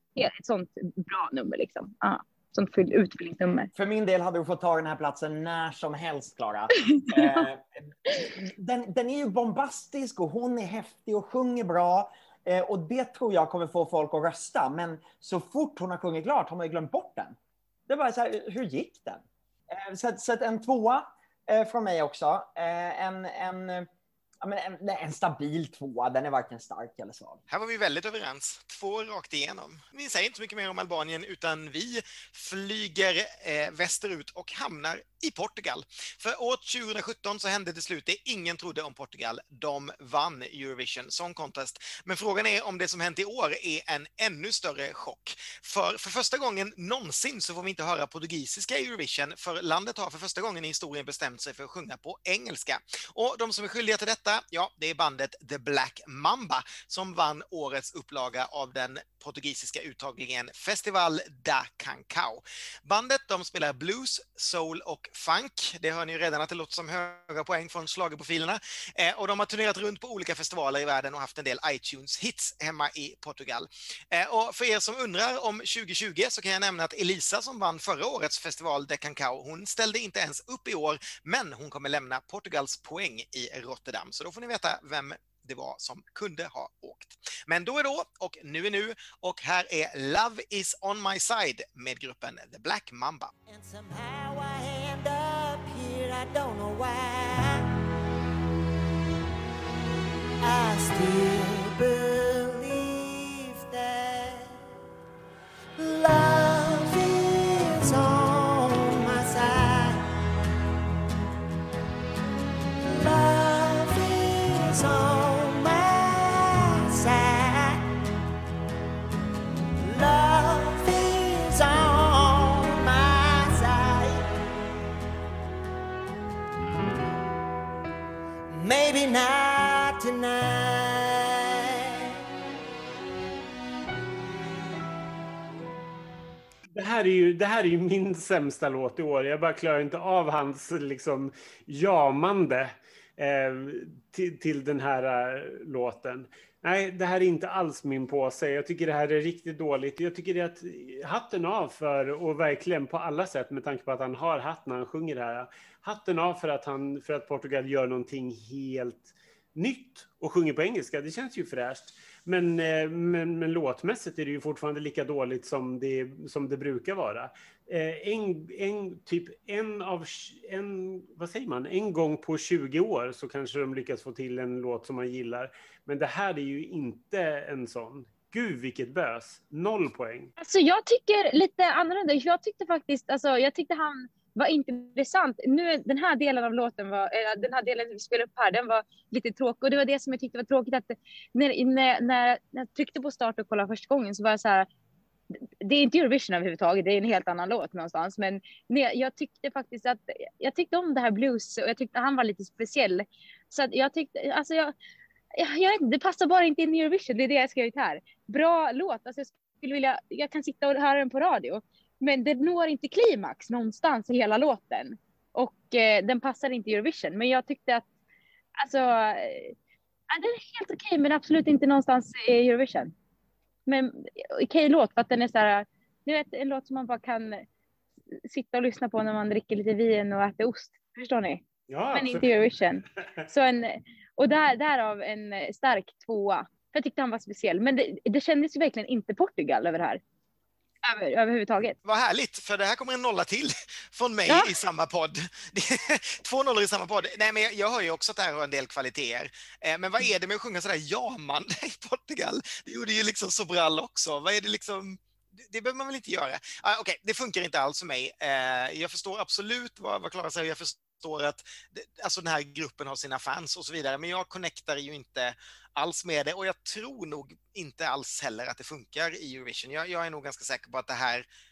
ett sånt bra nummer liksom. Ja, sånt fyll, utfyllningsnummer. För min del hade du fått ta den här platsen när som helst, Klara. Eh, den, den är ju bombastisk och hon är häftig och sjunger bra. Eh, och det tror jag kommer få folk att rösta. Men så fort hon har sjungit klart har man ju glömt bort den. Det var så här, hur gick den? Eh, så, att- så att en tvåa eh, från mig också. Eh, en, en, en, en stabil tvåa. Den är varken stark eller svag. Här var vi väldigt överens. Två rakt igenom. Vi säger inte så mycket mer om Albanien utan vi flyger eh, västerut och hamnar i Portugal. För år 2017 så hände det slut det ingen trodde om Portugal. De vann Eurovision Song Contest. Men frågan är om det som hänt i år är en ännu större chock. För, för första gången någonsin så får vi inte höra portugisiska i Eurovision för landet har för första gången i historien bestämt sig för att sjunga på engelska. Och de som är skyldiga till detta, ja, det är bandet The Black Mamba som vann årets upplaga av den portugisiska uttagningen Festival da Cancao. Bandet de spelar blues, soul och funk. Det hör ni ju redan att det låter som höga poäng från schlagerprofilerna. Eh, och de har turnerat runt på olika festivaler i världen och haft en del iTunes-hits hemma i Portugal. Eh, och för er som undrar om 2020 så kan jag nämna att Elisa som vann förra årets festival de Cancao, hon ställde inte ens upp i år, men hon kommer lämna Portugals poäng i Rotterdam. Så då får ni veta vem det var som kunde ha åkt. Men då är då och nu är nu och här är Love is on my side med gruppen The Black Mamba. I still believe that love här, är ju, det här är ju min sämsta låt i år. Jag bara klarar inte av hans liksom jamande eh, till, till den här eh, låten. Nej, det här är inte alls min påse. Jag tycker det här är riktigt dåligt. Jag tycker det är att hatten av för, och verkligen på alla sätt med tanke på att han har hatt när han sjunger det här. Hatten av för att, han, för att Portugal gör någonting helt nytt och sjunger på engelska. Det känns ju fräscht. Men, eh, men, men låtmässigt är det ju fortfarande lika dåligt som det, som det brukar vara. Eh, en, en, typ en av, en, vad säger man, en gång på 20 år så kanske de lyckas få till en låt som man gillar. Men det här är ju inte en sån. Gud vilket bös. Noll poäng. Alltså jag tycker lite annorlunda. Jag tyckte faktiskt, alltså jag tyckte han vad intressant. Nu, den här delen av låten var, eller den här delen vi spelade upp här, den var lite tråkig. Och det var det som jag tyckte var tråkigt att när, när, när jag tryckte på start och kollade första gången så var jag så här, det är inte Eurovision överhuvudtaget, det är en helt annan låt någonstans. Men nej, jag tyckte faktiskt att, jag tyckte om det här blues och jag tyckte han var lite speciell. Så att jag tyckte, alltså jag, jag, jag vet inte, det passar bara inte in i Eurovision, det är det jag skrivit här. Bra låt, alltså jag skulle vilja, jag kan sitta och höra den på radio. Men det når inte klimax någonstans i hela låten. Och eh, den passar inte Eurovision. Men jag tyckte att, alltså, eh, ja, den är helt okej men absolut inte någonstans i Eurovision. Men okej låt för att den är så här, ni vet en låt som man bara kan sitta och lyssna på när man dricker lite vin och äter ost. Förstår ni? Ja, Men inte Eurovision. Så en, och där, därav en stark tvåa. För jag tyckte han var speciell. Men det, det kändes ju verkligen inte Portugal över det här. Över, överhuvudtaget. Vad härligt, för det här kommer en nolla till från mig Ja. i samma podd. Två nollor i samma podd. Nej, men jag- jag hör ju också att det här har en del kvaliteter. Eh, Men vad är det med att sjunga sådär jamande i Portugal? Det gjorde ju liksom Sobral också. Vad är det liksom? Det- behöver man väl inte göra? Ah, Okej, det funkar inte alls för mig. Eh, Jag förstår absolut vad, vad Klara säger. Jag förstår att alltså den här gruppen har sina fans och så vidare, men jag connectar ju inte alls med det och jag tror nog inte alls heller att det funkar i Eurovision. Jag, jag är nog ganska säker på att det här